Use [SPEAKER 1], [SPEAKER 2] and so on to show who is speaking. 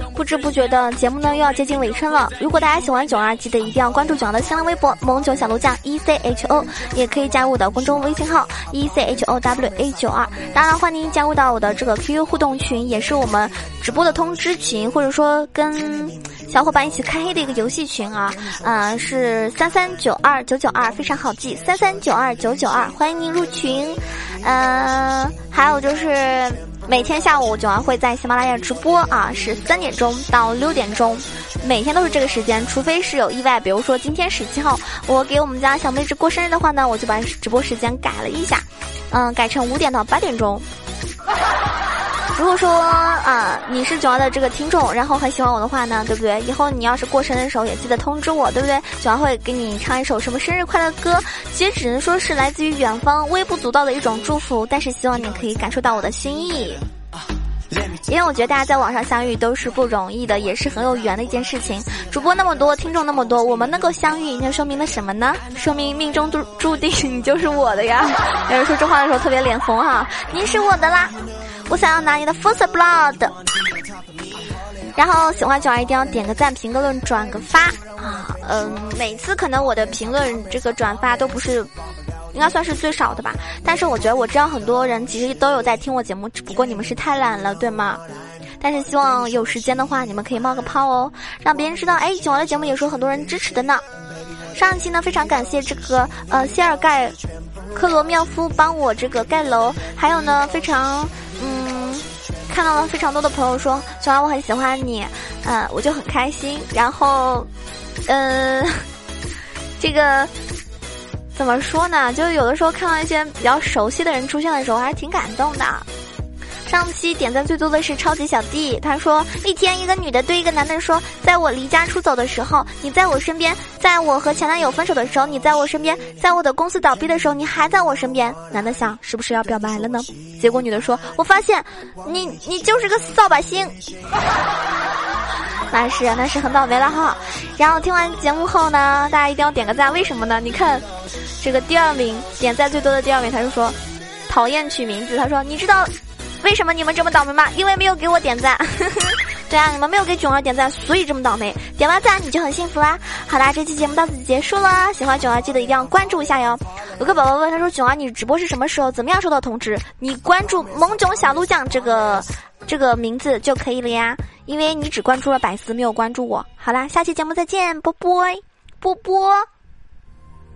[SPEAKER 1] 不知不觉的节目呢又要接近尾声了。如果大家喜欢九儿，记得一定要关注九儿的新浪微博“萌九小鹿酱 E C H O”，也可以加入我的公众微信号 “E C H O W A 九二”。当然，欢迎加入到我的这个 QQ 互动群，也是我们直播的通知群，或者说跟。小伙伴一起开黑的一个游戏群啊，嗯，是三三九二九九二，非常好记，三三九二九九二，欢迎您入群。嗯，还有就是每天下午九安会在喜马拉雅直播啊，是三点钟到六点钟，每天都是这个时间，除非是有意外，比如说今天十七号我给我们家小妹子过生日的话呢，我就把直播时间改了一下，嗯，改成五点到八点钟。如果说啊，你是九儿的这个听众，然后很喜欢我的话呢，对不对？以后你要是过生日的时候也记得通知我，对不对？九儿会给你唱一首什么生日快乐歌，其实只能说是来自于远方微不足道的一种祝福，但是希望你可以感受到我的心意。因为我觉得大家在网上相遇都是不容易的，也是很有缘的一件事情。主播那么多，听众那么多，我们能够相遇，那说明了什么呢？说明命中注注定你就是我的呀！有人说这话的时候特别脸红哈，您是我的啦。我想要拿你的 first blood，然后喜欢九儿一定要点个赞、评个论、转个发啊！嗯，每次可能我的评论这个转发都不是应该算是最少的吧。但是我觉得我知道很多人其实都有在听我节目，只不过你们是太懒了，对吗？但是希望有时间的话，你们可以冒个泡哦，让别人知道，哎，九儿的节目也是有很多人支持的呢。上一期呢，非常感谢这个呃谢尔盖克罗妙夫帮我这个盖楼，还有呢，非常看到了非常多的朋友说虽然我很喜欢你，嗯，我就很开心。然后，嗯，这个怎么说呢？就有的时候看到一些比较熟悉的人出现的时候，还是挺感动的。上期点赞最多的是超级小弟，他说一天一个女的对一个男的说，在我离家出走的时候，你在我身边；在我和前男友分手的时候，你在我身边；在我的公司倒闭的时候，你还在我身边。男的想是不是要表白了呢？结果女的说，我发现你你就是个扫把星。那是那是很倒霉了哈。然后听完节目后呢，大家一定要点个赞，为什么呢？你看，这个第二名点赞最多的第二名，他就说讨厌取名字，他说你知道。为什么你们这么倒霉吗？因为没有给我点赞。对啊，你们没有给囧儿点赞，所以这么倒霉。点完赞你就很幸福啦。好啦，这期节目到此结束了。喜欢囧儿记得一定要关注一下哟。有个宝宝问他说：“囧儿，你直播是什么时候？怎么样收到通知？你关注萌囧小鹿酱这个这个名字就可以了呀。因为你只关注了百思，没有关注我。好啦，下期节目再见，波波，波波。